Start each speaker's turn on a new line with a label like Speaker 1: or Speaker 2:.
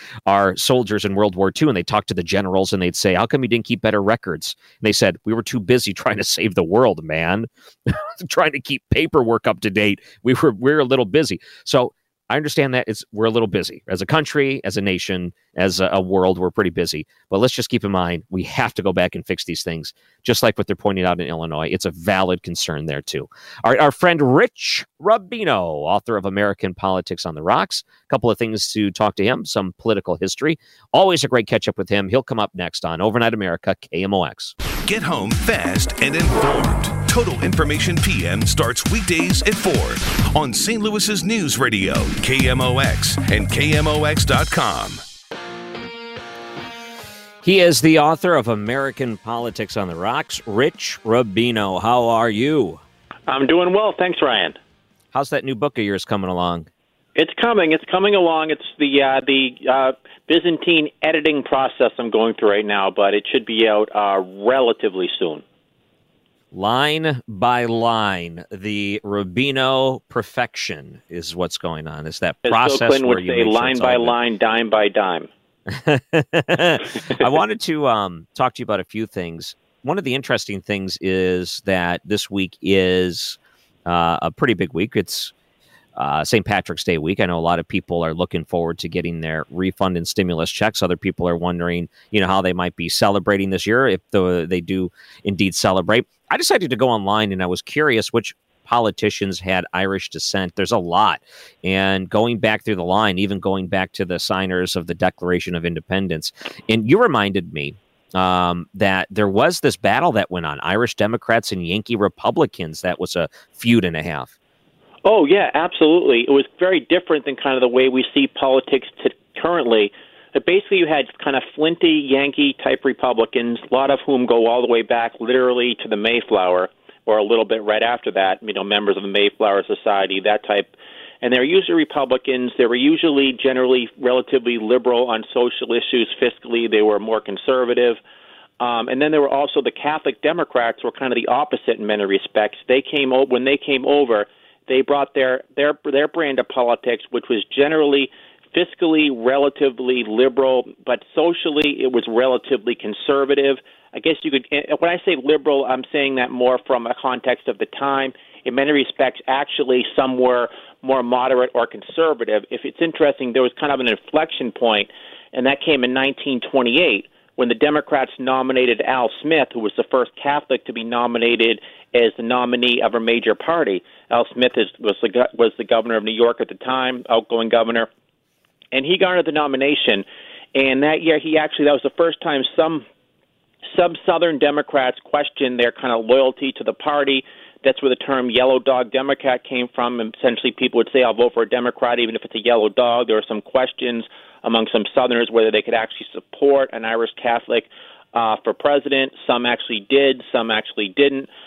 Speaker 1: our soldiers in World War II, and they talk to the generals and they'd say, How come you didn't keep better records? And they said, We were too busy trying to save the world, man. trying to keep paperwork up to date. We were we we're a little busy. So I understand that it's we're a little busy as a country, as a nation, as a, a, world. We're pretty busy, but let's just keep in mind we have to go back and fix these things, just like what they're pointing out in Illinois. It's a valid concern there too. All right, our friend Rich Rubino, author of American Politics on the Rocks, a couple of things to talk to him, some political history. Always a great catch up with him. He'll come up next on Overnight America KMOX.
Speaker 2: Get home fast and informed. Total Information PM starts weekdays at 4 on St. Louis's News Radio, KMOX, and KMOX.com.
Speaker 1: He is the author of American Politics on the Rocks. Rich Rubino, how are you?
Speaker 3: I'm doing well. Thanks, Ryan.
Speaker 1: How's that new book of yours coming along?
Speaker 3: It's coming. It's coming along. It's the uh, the uh, Byzantine editing process I'm going through right now, but it should be out uh, relatively soon
Speaker 1: line by line, the Rubino perfection is what's going on. Is that
Speaker 3: As
Speaker 1: process
Speaker 3: Bill Clinton
Speaker 1: where
Speaker 3: would
Speaker 1: you
Speaker 3: say line by line, dime by dime.
Speaker 1: I wanted to um, talk to you about a few things. One of the interesting things is that this week is uh, a pretty big week. It's uh, St. Patrick's Day week. I know a lot of people are looking forward to getting their refund and stimulus checks. Other people are wondering, you know, how they might be celebrating this year if the, they do indeed celebrate. I decided to go online and I was curious which politicians had Irish descent. There's a lot. And going back through the line, even going back to the signers of the Declaration of Independence. And you reminded me um, that there was this battle that went on Irish Democrats and Yankee Republicans. That was a feud and a half.
Speaker 3: Oh yeah, absolutely. It was very different than kind of the way we see politics t- currently. But basically, you had kind of flinty Yankee type Republicans, a lot of whom go all the way back, literally to the Mayflower, or a little bit right after that. You know, members of the Mayflower Society, that type. And they were usually Republicans. They were usually generally relatively liberal on social issues. Fiscally, they were more conservative. Um, and then there were also the Catholic Democrats, were kind of the opposite in many respects. They came when they came over they brought their their their brand of politics, which was generally fiscally relatively liberal, but socially it was relatively conservative. I guess you could. Eh, when I say liberal, I'm saying that more from a context of the time. In many respects, actually, somewhere more moderate or conservative. If it's interesting, there was kind of an inflection point, and that came in 1928 when the Democrats nominated Al Smith, who was the first Catholic to be nominated as the nominee of a major party. Al Smith is, was the was the governor of New York at the time, outgoing governor, and he garnered the nomination. And that year, he actually that was the first time some some Southern Democrats questioned their kind of loyalty to the party. That's where the term "yellow dog Democrat" came from. And essentially, people would say, "I'll vote for a Democrat, even if it's a yellow dog." There were some questions among some Southerners whether they could actually support an Irish Catholic uh, for president. Some actually did, some actually didn't.